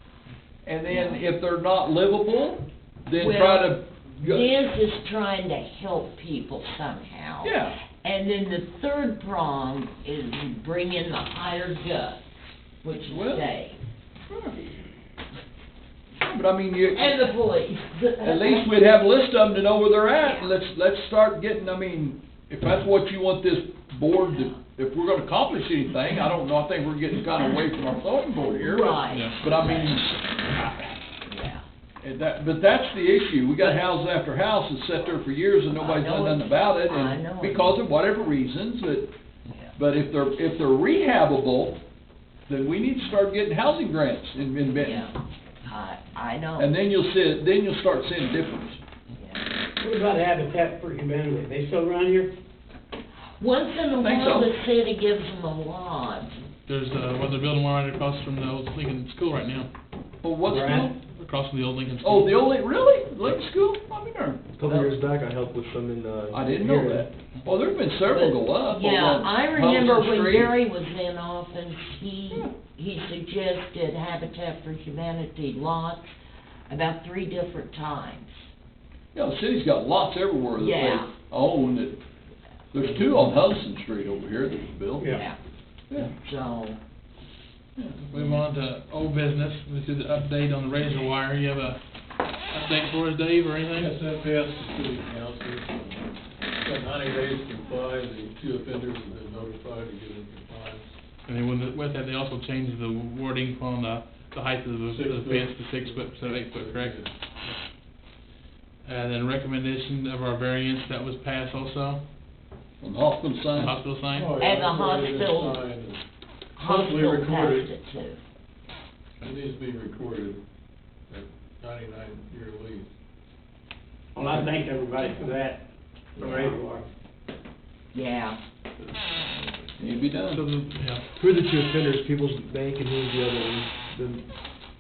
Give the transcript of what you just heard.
And then if they're not livable, then Well, try to. This is trying to help people somehow. Yeah, And then the third prong is bring in the higher gut, which is Well- they, but I mean, you, and the police. at least we'd have a list of them to know where they're at, and let's, let's start getting, I mean, if that's what you want this board to, if we're gonna accomplish anything, I don't know, I think we're getting kinda away from our zoning board here. but- Right. But I mean, Yeah. and that, but that's the issue, we got house after house that's sat there for years and nobody's done nothing about it, I know and it. because of whatever reasons, but Yeah. But if they're, if they're rehabable, then we need to start getting housing grants in, in Benton. Yeah, I, I know. And then you'll see, then you'll start seeing a difference. Yeah. What about Habitat for Humanity? They still around here? Once in a Think while, so. the city gives them a lodge. There's, uh, what they're building right across from the old Lincoln School right now, But what's Right. going, across from the old Lincoln School. oh, the old, really? Lincoln School? I mean, there- A Couple years back, I helped with some in, uh. I didn't know here. that. Well, there've been several go up. over Yeah, on I remember Huddleston when Street. Gary was in office, he, Yeah. he suggested Habitat for Humanity lots about three different times. Yeah, the city's got lots everywhere that they Yeah. own that, there's two on Hudson Street over here that was built. Yeah. Yeah. So, Move on to old business, which is the update on the razor wire. You have a update for us, Dave, or anything? SFS to city council, got ninety days to comply, the two offenders have been notified to get in compliance. And then with the- with that, they also changed the wording on the, the height of the Six the foot. fence to six foot, instead of eight foot, correct? And then recommendation of our variance that was passed also, On the hospital the sign. hospital sign. Oh, yeah, And the that's already been hospital- signed, Hopefully hospital passed recorded. it too. and It needs to be recorded, that ninety-nine year lease. Well, I thank everybody for that, for where you are. Yeah, You'd be So done. the, yeah, Who are the two offenders, People's Bank and who was the other one?